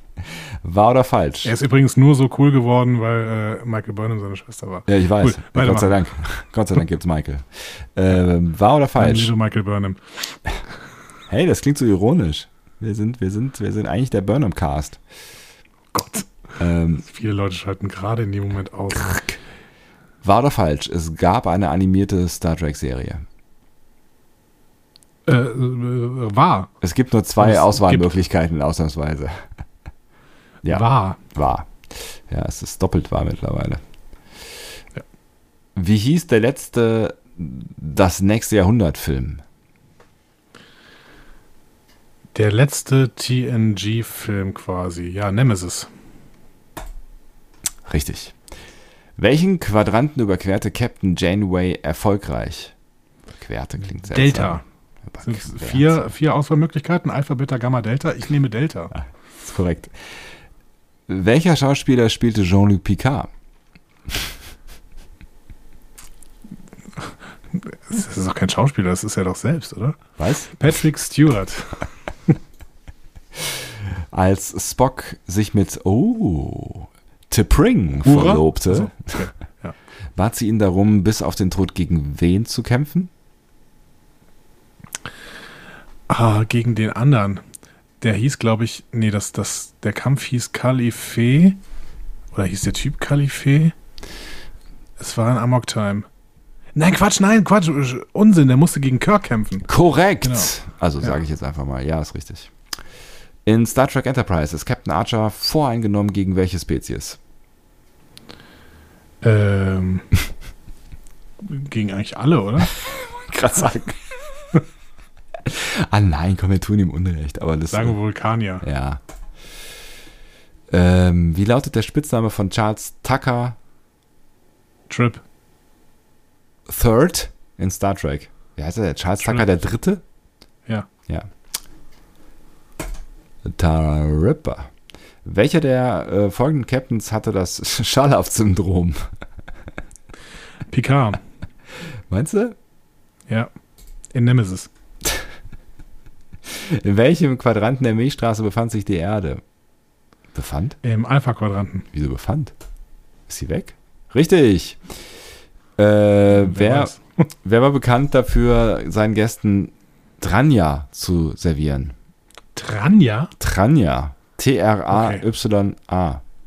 Wahr oder falsch? Er ist übrigens nur so cool geworden, weil äh, Michael Burnham seine Schwester war. ja, ich weiß. Cool, weitermachen. Gott sei Dank. Gott sei Dank gibt's Michael. Ähm, wahr oder falsch? Liebe Michael Burnham. Hey, das klingt so ironisch. Wir sind, wir sind, wir sind eigentlich der Burnham-Cast. Gott, Ähm, viele Leute schalten gerade in dem Moment aus. War oder falsch? Es gab eine animierte Star Trek-Serie. Äh, äh, war, Es gibt nur zwei Es Auswahlmöglichkeiten, ausnahmsweise. Ja, war. war. Ja, es ist doppelt wahr mittlerweile. Wie hieß der letzte Das nächste Jahrhundert-Film? Der letzte TNG-Film quasi. Ja, Nemesis. Richtig. Welchen Quadranten überquerte Captain Janeway erfolgreich? Querte klingt sehr Delta. seltsam. Sind vier, vier Auswahlmöglichkeiten. Alpha, Beta, Gamma, Delta. Ich nehme Delta. Ist korrekt. Welcher Schauspieler spielte Jean-Luc Picard? Das ist doch kein Schauspieler, das ist er doch selbst, oder? Was? Patrick Stewart. als Spock sich mit oh, T'Pring Uhura? verlobte, Also, okay. bat sie ihn darum, bis auf den Tod gegen wen zu kämpfen? Ah, gegen den anderen. Der hieß, glaube ich, nee, das, das, der Kampf hieß Kalife. Oder hieß der Typ Kalife? Es war ein Amok-Time. Nein, Quatsch, nein, Quatsch, Unsinn, der musste gegen Kirk kämpfen. Korrekt! Genau. Also Ja. sage ich jetzt einfach mal, ja, ist richtig. In Star Trek Enterprise ist Captain Archer voreingenommen gegen welche Spezies? Ähm, gegen eigentlich alle, oder? Krass sagen. ah nein, komm, wir tun ihm Unrecht. Aber das Sagen wir Vulkanier. Ja. Ähm, wie lautet der Spitzname von Charles Tucker Trip. Third in Star Trek? Wie heißt er? denn? Charles Trip. Tucker der Dritte? Ja. Ja. Taripper. Welcher der äh, folgenden Captains hatte das Scharlaf-Syndrom? Picard. Meinst du? Ja. In Nemesis. In welchem Quadranten der Milchstraße befand sich die Erde? Befand? Im Alpha-Quadranten. Wieso befand? Ist sie weg? Richtig. Äh, wer, wer, weiß. war bekannt dafür, seinen Gästen Tranja zu servieren? Tranja? Tranja. T-R-A-Y-A.